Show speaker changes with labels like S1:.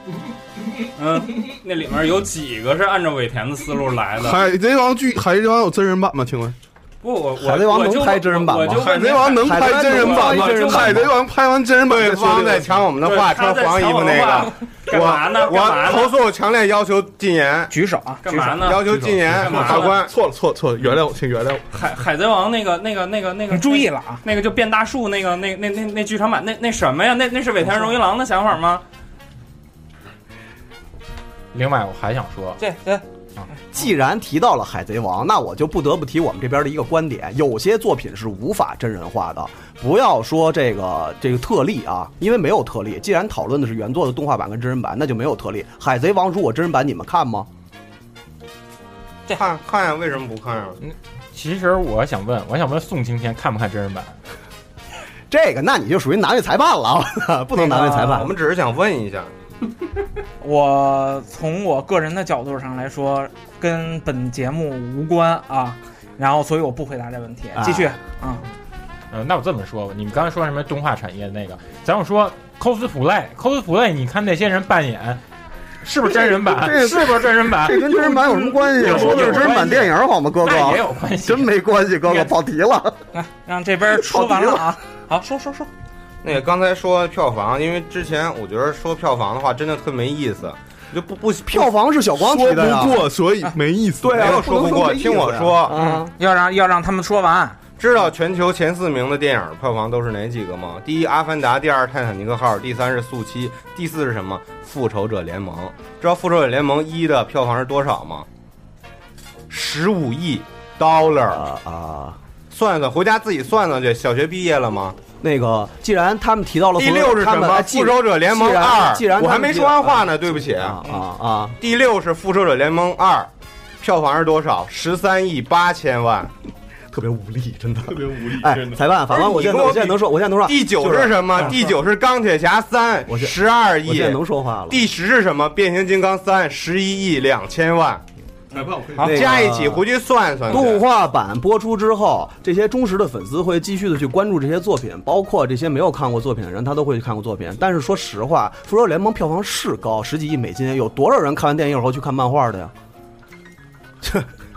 S1: 嗯，那里面有几个是按照尾田的思路来的？
S2: 海贼王剧，海贼王有真人版吗？请问，
S1: 不，我我
S3: 海贼王能拍真人版吗
S2: 海贼王能拍真人版吗
S3: 海贼王拍
S2: 完真人版
S4: 对
S2: 再
S4: 抢我们的话，穿黄衣服那个，
S1: 干嘛呢？
S4: 我投诉，强烈要求禁言，
S5: 举手啊！
S1: 干嘛呢？
S4: 要求禁言，法官。
S2: 错了错了错了，原谅我，请原谅我。
S1: 海海贼王那个那个那个那个，
S5: 你注意了啊！
S1: 那个就变大树那个那那那那剧场版那那什么呀？那那是尾田荣一郎的想法吗？
S6: 另外，我还想说，
S5: 这这
S3: 既然提到了海贼王，那我就不得不提我们这边的一个观点：有些作品是无法真人化的。不要说这个这个特例啊，因为没有特例。既然讨论的是原作的动画版跟真人版，那就没有特例。海贼王如果真人版，你们看吗？
S4: 看看呀，为什么不看呀？
S6: 其实我想问，我想问宋青天看不看真人版？
S3: 这个，那你就属于难为裁判了，不能难为裁判。
S4: 我们只是想问一下，
S5: 我从我个人的角度上来说，跟本节目无关啊。然后，所以我不回答这问题。继续啊。
S6: 呃，那我这么说吧，你们刚才说什么动画产业那个，咱们说 cosplay，cosplay，你看那些人扮演。是不是真人版？是不是真人版？
S3: 这跟真人版有什么关系？说的是真人版电影好吗，哥哥？
S6: 也有关系，
S3: 真没关系，哥哥跑题了。
S5: 来，让这边说完了啊。好，说说说。
S4: 那个刚才说票房，因为之前我觉得说票房的话真的特没意思，就不不
S3: 票房是小光提的
S2: 说不过，所以没意思。
S3: 对
S4: 啊，说不过，听我说，
S5: 嗯，要让要让他们说完。
S4: 知道全球前四名的电影票房都是哪几个吗？第一《阿凡达》，第二《泰坦尼克号》，第三是《速七》，第四是什么？《复仇者联盟》。知道《复仇者联盟一》的票房是多少吗？十五亿 dollar
S3: 啊！
S4: 算算，回家自己算算去。小学毕业了吗？
S3: 那个，既然他们提到了
S4: 第六是什么？《复仇者联盟二》。
S3: 既然
S4: 我还没说完话呢，对不起
S3: 啊啊！
S4: 第六是《复仇者联盟二》，票房是多少？十三亿八千万。
S3: 特别无力，真的
S2: 特别无力。
S3: 哎，裁判，法官，我现在我现在能说，我现在能说。
S4: 第九是什么？第九是钢铁侠三，十二亿。
S3: 我现在能说话了。
S4: 第十是什么？变形金刚三，十一亿两千万。
S2: 裁判，我可
S4: 以加一起回去算算。
S3: 动画版播出之后，这些忠实的粉丝会继续的去关注这些作品，包括这些没有看过作品的人，他都会去看过作品。但是说实话，《复仇者联盟》票房是高，十几亿美金，有多少人看完电影以后去看漫画的呀？
S2: 这。